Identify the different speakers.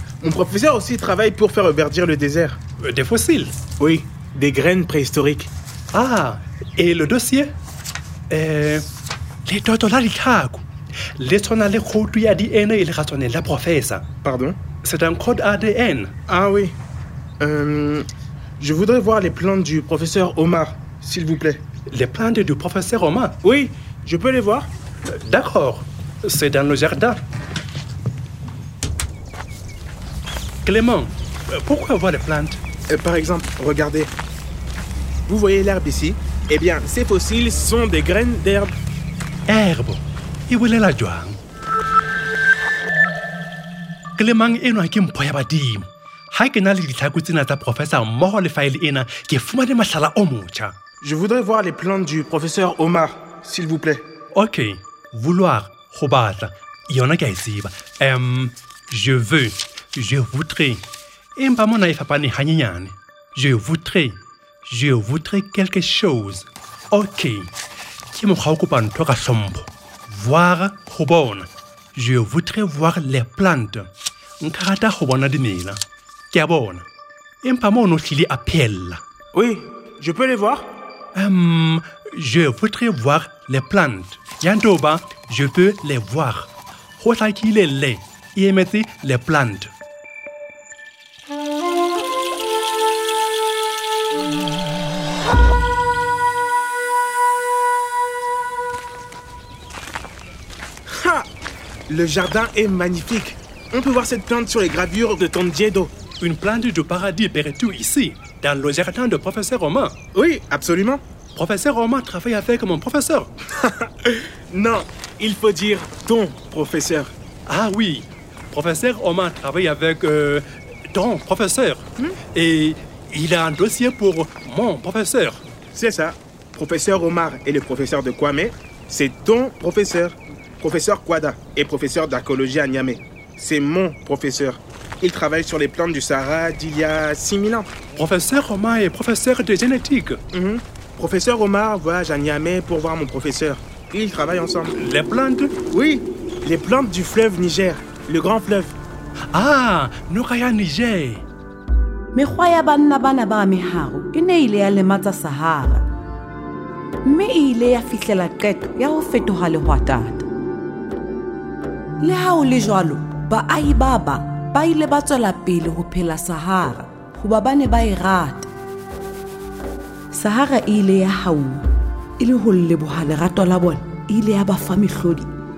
Speaker 1: Mon professeur aussi travaille pour faire verdir le désert.
Speaker 2: euh, Des fossiles.
Speaker 1: Oui, des graines préhistoriques.
Speaker 2: Ah, et le dossier Euh, Les totolaricago. Les sona le khoutu ya DNA le ga tsone la professeur.
Speaker 1: Pardon
Speaker 2: C'est un code ADN.
Speaker 1: Ah oui. Euh, je voudrais voir les plantes du professeur Omar, s'il vous plaît.
Speaker 2: Les plantes du professeur Romain.
Speaker 1: Oui, je peux les voir
Speaker 2: Euh, D'accord. C'est dans le jardin. Clément, euh, pourquoi voir les plantes
Speaker 1: Euh, par exemple, regardez. Vous voyez l'herbe ici Eh bien, ces fossiles sont des graines d'herbe.
Speaker 2: herbo e bolela jwang kelemang enwa ke mpho ya badimo ga ke na le ditlhako tsena tsa professor mmogo le faele ena ke fumane matlhala o motjha
Speaker 1: Je voudrais voir les plantes du professeur Omar, s'il vous plaît.
Speaker 2: okay vouloir go batla yona ke a e tseba um je veux je voudrais empa mona e fapane ganyenyane je voudrais je voudrais quelque chose okay ke mokgwa o kopa ntho ka hlompho voir go bona je voudrais voir les plantes nka rata go bona dimela ke a bona empa mo o ne o tlile a pheella
Speaker 1: Oui, je peux les voir
Speaker 2: Hum, je voudrais voir les plantes. Yandoba, je peux les voir. Hotakile le, yemete les plantes.
Speaker 1: Ha Le jardin est magnifique. On peut voir cette plante sur les gravures de Tondiedo.
Speaker 2: Une plante du paradis tout ici, dans le jardin de professeur Roman.
Speaker 1: Oui, absolument.
Speaker 2: Professeur Roman travaille avec mon professeur.
Speaker 1: Non, il faut dire ton professeur.
Speaker 2: Ah oui, professeur Roman travaille avec euh, ton professeur. Et il a un dossier pour mon professeur.
Speaker 1: C'est ça. Professeur Omar et le professeur de Kwame, c'est ton professeur. Professeur Kwada est professeur d'archéologie à Niamey. C'est mon professeur. Il travaille sur les plantes du Sahara d'il y a 6000 ans.
Speaker 2: Professeur Roman est professeur de génétique.
Speaker 1: Mhm. Professeur Omar voyage à Niamey pour voir mon professeur. Ils travaillent ensemble.
Speaker 2: Les plantes
Speaker 1: Oui, les plantes du fleuve Niger, le grand fleuve.
Speaker 2: Ah, Nokaya Niger.
Speaker 3: mekgwa ya banna bana ba meharo e ne ile ya lematsa sahara mme e ile ya fihlela qeto ya ho fetoha lehwatata le ha ho le jwalo baahi ba ba ba ile ba tswela pele ho phela sahara hoba ba ne ba e rata sahara e ile ya hauwa e le ho leboha lerato la bona e ile ya ba fa mehlodi